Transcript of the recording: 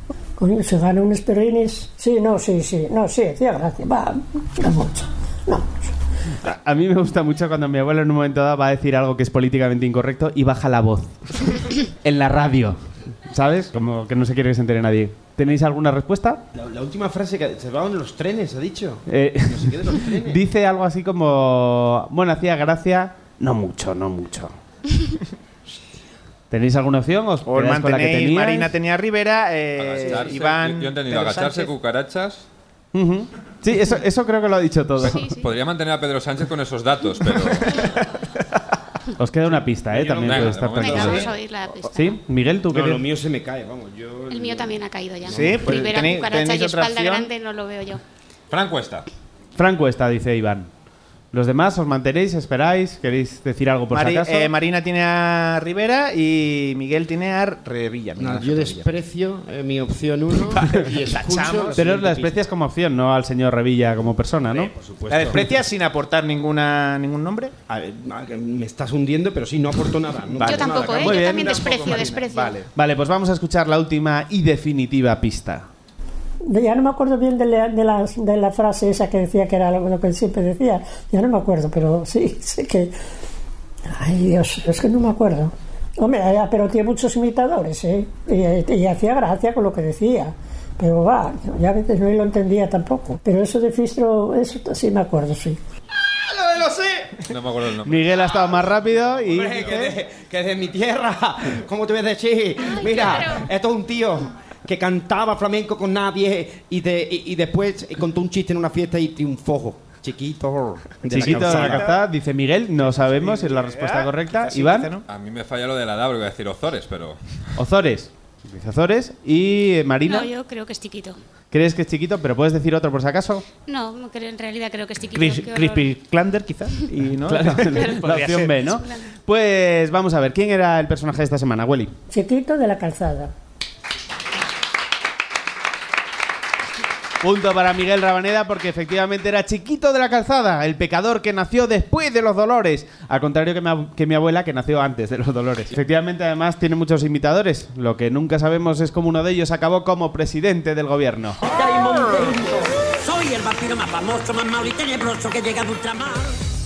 Coño, se gana unos perrines. Sí, no, sí, sí, no, sí, hacía gracia. Va, no mucho, no mucho. A mí me gusta mucho cuando mi abuelo en un momento dado va a decir algo que es políticamente incorrecto y baja la voz. en la radio. ¿Sabes? Como que no se quiere que se entere nadie. ¿Tenéis alguna respuesta? La, la última frase que se van los trenes, ha dicho. Eh, No sé qué de los trenes. dice algo así como... Bueno, hacía gracia... No mucho, no mucho. ¿Tenéis alguna opción? ¿Os O el quedáis con la que mantenéis, teníais? Marina tenía Rivera, eh, Agacharse, Iván. yo he entendido, Pedro agacharse, Sánchez. cucarachas. Ujú. Sí, eso, eso creo que lo ha dicho Pues, todo. Sí, sí. Podría mantener a Pedro Sánchez con esos datos, pero Os queda una pista, ¿eh? También Venga, puede de estar momento, Venga, sí. tranquilo. vamos a oír la pista. ¿Sí? Miguel, ¿tú qué No, lo crees? mío se me cae, vamos. Yo, El mío también ha caído ya. Sí, pues Rivera, tenéis- cucaracha tenéis y otra espalda opción. grande no lo veo yo. Fran Cuesta. Franco está, dice Iván. Los demás os mantenéis, esperáis, queréis decir algo por Mari- si acaso. eh, Marina tiene a Rivera y Miguel tiene a Revilla. Miguel No, Ángel yo Revilla. desprecio eh, mi opción 1 y escucho. Tachamos. Pero os la siguiente desprecias como opción, no al señor Revilla como persona, ¿no? pista. Por supuesto. ¿La desprecias sin aportar ninguna ningún nombre? A ver, ma- que me estás hundiendo, pero sí, no aporto nada. no yo aporto nada, tampoco, ¿eh? Muy Yo bien. también Tampoco, desprecio, Marina. desprecio. Vale. Vale, pues vamos a escuchar la última y definitiva pista. Ya no me acuerdo bien de la, de la, de la frase esa que decía que era lo, lo que él siempre decía. Ya no me acuerdo, pero sí, sé que. Ay, Dios, es que no me acuerdo. Hombre, eh, pero tiene muchos imitadores, ¿eh? Y, eh, y hacía gracia con lo que decía. Pero va, ya a veces no lo entendía tampoco. Pero eso de Fistro, eso t- sí me acuerdo, sí. No me acuerdo el nombre. Miguel ha estado más rápido y... Hombre, que, de, que de mi tierra, ¿cómo te voy a decir? Mira, claro. esto es un tío que cantaba flamenco con nadie y, de, y, y después contó un chiste en una fiesta y triunfó. Chiquito. de la Chiquito de la calzada. calzada, dice Miguel, no sabemos si es la respuesta correcta. Quizás sí, Iván, quizá no. A mí me falla lo de la edad, porque voy a decir Ozores, pero Ozores. Dice Ozores. Y eh, Marina, No, yo creo que es chiquito. ¿crees que es chiquito? Pero puedes decir otro por si acaso. No, no creo- en realidad creo que es chiquito. Cris- qué horror. Crispy Klander, quizás. Y no. Claro, la Podría opción ser. B, ¿no? Pues vamos a ver, ¿quién era el personaje de esta semana, Welly? Chiquito de la calzada. Punto para Miguel Rabaneda porque efectivamente era chiquito de la calzada, el pecador que nació después de los dolores, al contrario que mi, ab- que mi abuela que nació antes de los dolores. Efectivamente además tiene muchos imitadores, lo que nunca sabemos es cómo uno de ellos acabó como presidente del gobierno. Soy el vampiro más famoso, más malo y tenebroso que llega de ultramar.